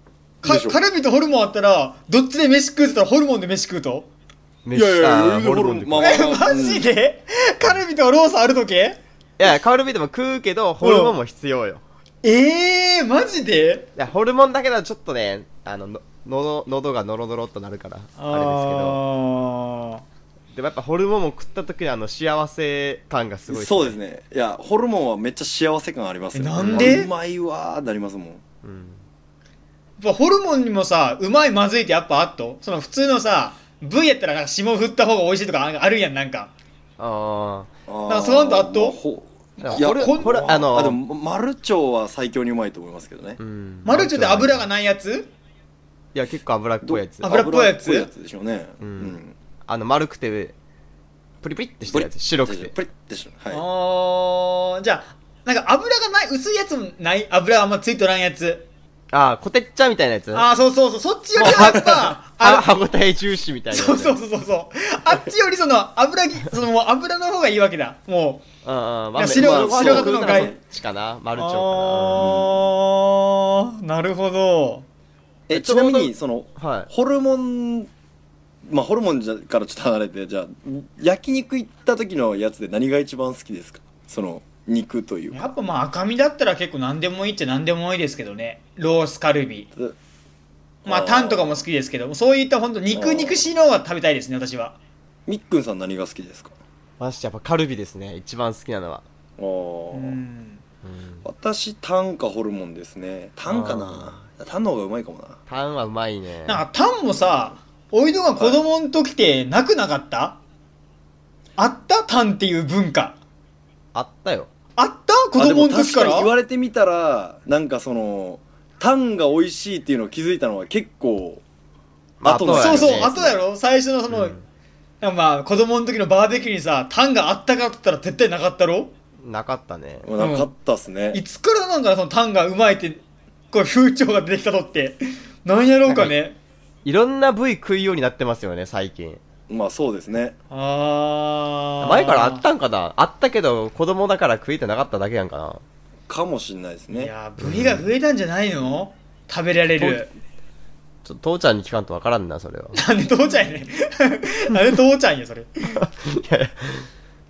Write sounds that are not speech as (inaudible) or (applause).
かしょカルビとホルモンあったらどっちで飯食うって言ったらホルモンで飯食うと飯いやいやいやあーホルモンで食うホルモンまあえマジで、カルビとロースあるとけいやカルビでも食うけどホルモンも必要よ、ええー、マジでいやホルモンだけだとちょっとねあのの喉喉がノロノロっとなるからあれですけどあでもやっぱホルモンも食った時のあの幸せ感がすごいそうですすねいやホルモンはめっちゃ幸せ感ありますよえなんでうまいわーなりますもんうんーやっぱホルモンにもさうまいまずいってやっぱあっとその普通のさ部位やったらなんか霜降った方が美味しいとかああるやんなんかああーなんかその後あっとまほあいやホルほホルあのあでもマルチョウは最強にうまいと思いますけどねーうんマルチョで油がいないやつや結構脂っこいやつどあ油っぽいやつ油っぽいやつでしょうねううんんの丸くてプリプリってしてるやつ白くてプリッでしょはいああじゃあなんか油がない薄いやつもない油あんまついとらんやつあーコテッチャみたいなやつああそうそうそうそっちよりはやっぱはあ歯ごたえ重視みたいなやつそうそうそうそうそうあっちよりその油ぎそのもう油の方がいいわけだもううんうんいや白白白そうのそがっちかなマルチョウかああなるほどえちなみにそのなうんはいホルモンまあホルモンじゃからちょっと離れてじゃあ焼肉行った時のやつで何が一番好きですかその肉というかやっぱまあ赤身だったら結構何でもいいっちゃ何でもいいですけどねロースカルビまあタンとかも好きですけどそういった本当肉肉しいのが食べたいですね私はみっくんさん何が好きですかマジでやっぱカルビですね一番好きなのはあーうんうん私タンかホルモンですねタンかなタンの方がうまいかもなタンはうまいねなんかタンもさおいどが子供の時ってなくなかった、あったタンっていう文化あったよあった子あでも供の時か確らかに言われてみたらなんかそのタンが美味しいっていうのを気づいたのは結構まあ後の後やだそようねつそう、あとやろ最初のその、うんなんかまあ子供の時のバーベキューにさ、タンがあったかって言ったら絶対なかったろなかったねまあなかったっすね、いつからなんかそのタンがうまいって、こう風潮が出てきたとって、なんやろうかね。いろんな部位食いようになってますよね最近まあそうですねあー。前からあったんかなあったけど子供だから食えてなかっただけやんかなかもしんないですいねやー、部位が増えたんじゃないの食べられる。ちょっと父ちゃんに聞かんとわからんなそれ (laughs) はなんで父ちゃんやねん。なんで父ちゃんや、それ。